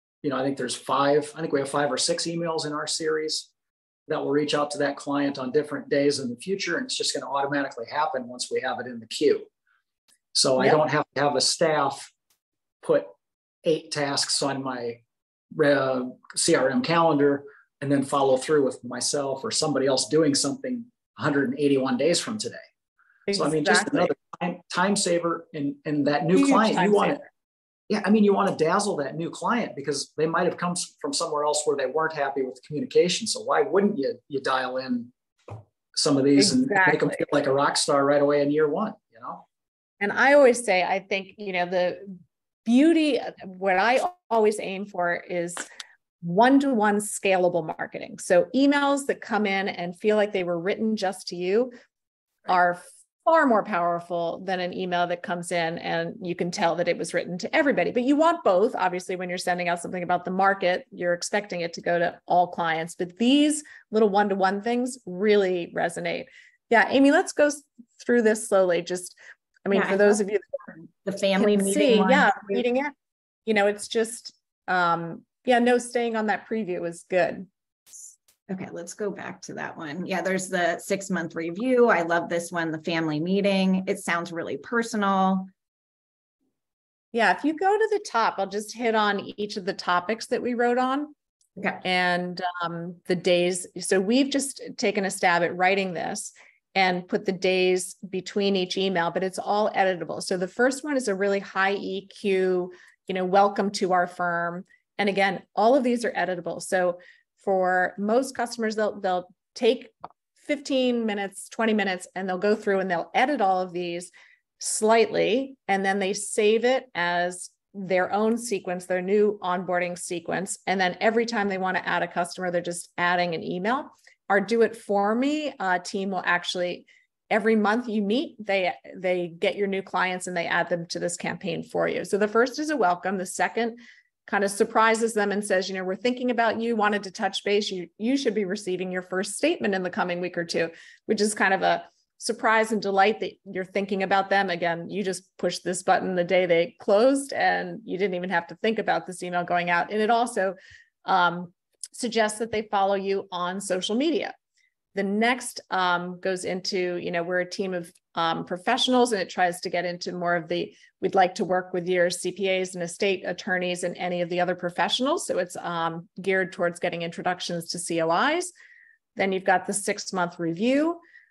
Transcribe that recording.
you know, I think there's five, I think we have five or six emails in our series that will reach out to that client on different days in the future. And it's just going to automatically happen once we have it in the queue. So yep. I don't have to have a staff put eight tasks on my uh, CRM calendar and then follow through with myself or somebody else doing something 181 days from today. Exactly. So I mean, just another time, time saver and and that new Huge client you want to, yeah, I mean, you want to dazzle that new client because they might have come from somewhere else where they weren't happy with the communication. So why wouldn't you you dial in some of these exactly. and make them feel like a rock star right away in year one? You know. And I always say, I think you know the beauty. What I always aim for is one-to-one scalable marketing. So emails that come in and feel like they were written just to you are far more powerful than an email that comes in and you can tell that it was written to everybody. But you want both. Obviously, when you're sending out something about the market, you're expecting it to go to all clients. But these little one to one things really resonate. Yeah, Amy, let's go through this slowly. Just, I mean, yeah, for those of you the family meeting, see, yeah, reading it, you know, it's just, um, yeah, no, staying on that preview was good. Okay, let's go back to that one. Yeah, there's the six month review. I love this one, the family meeting. It sounds really personal. Yeah, if you go to the top, I'll just hit on each of the topics that we wrote on. Okay. And um, the days. So we've just taken a stab at writing this and put the days between each email, but it's all editable. So the first one is a really high EQ, you know, welcome to our firm. And again, all of these are editable. So for most customers, they'll they'll take 15 minutes, 20 minutes, and they'll go through and they'll edit all of these slightly, and then they save it as their own sequence, their new onboarding sequence. And then every time they want to add a customer, they're just adding an email. Our do it for me uh, team will actually every month you meet they they get your new clients and they add them to this campaign for you so the first is a welcome the second kind of surprises them and says, you know, we're thinking about you, wanted to touch base. You you should be receiving your first statement in the coming week or two, which is kind of a surprise and delight that you're thinking about them. Again, you just pushed this button the day they closed and you didn't even have to think about this email going out. And it also um, suggests that they follow you on social media. The next um, goes into, you know, we're a team of um, professionals and it tries to get into more of the, we'd like to work with your CPAs and estate attorneys and any of the other professionals. So it's um, geared towards getting introductions to COIs. Then you've got the six month review.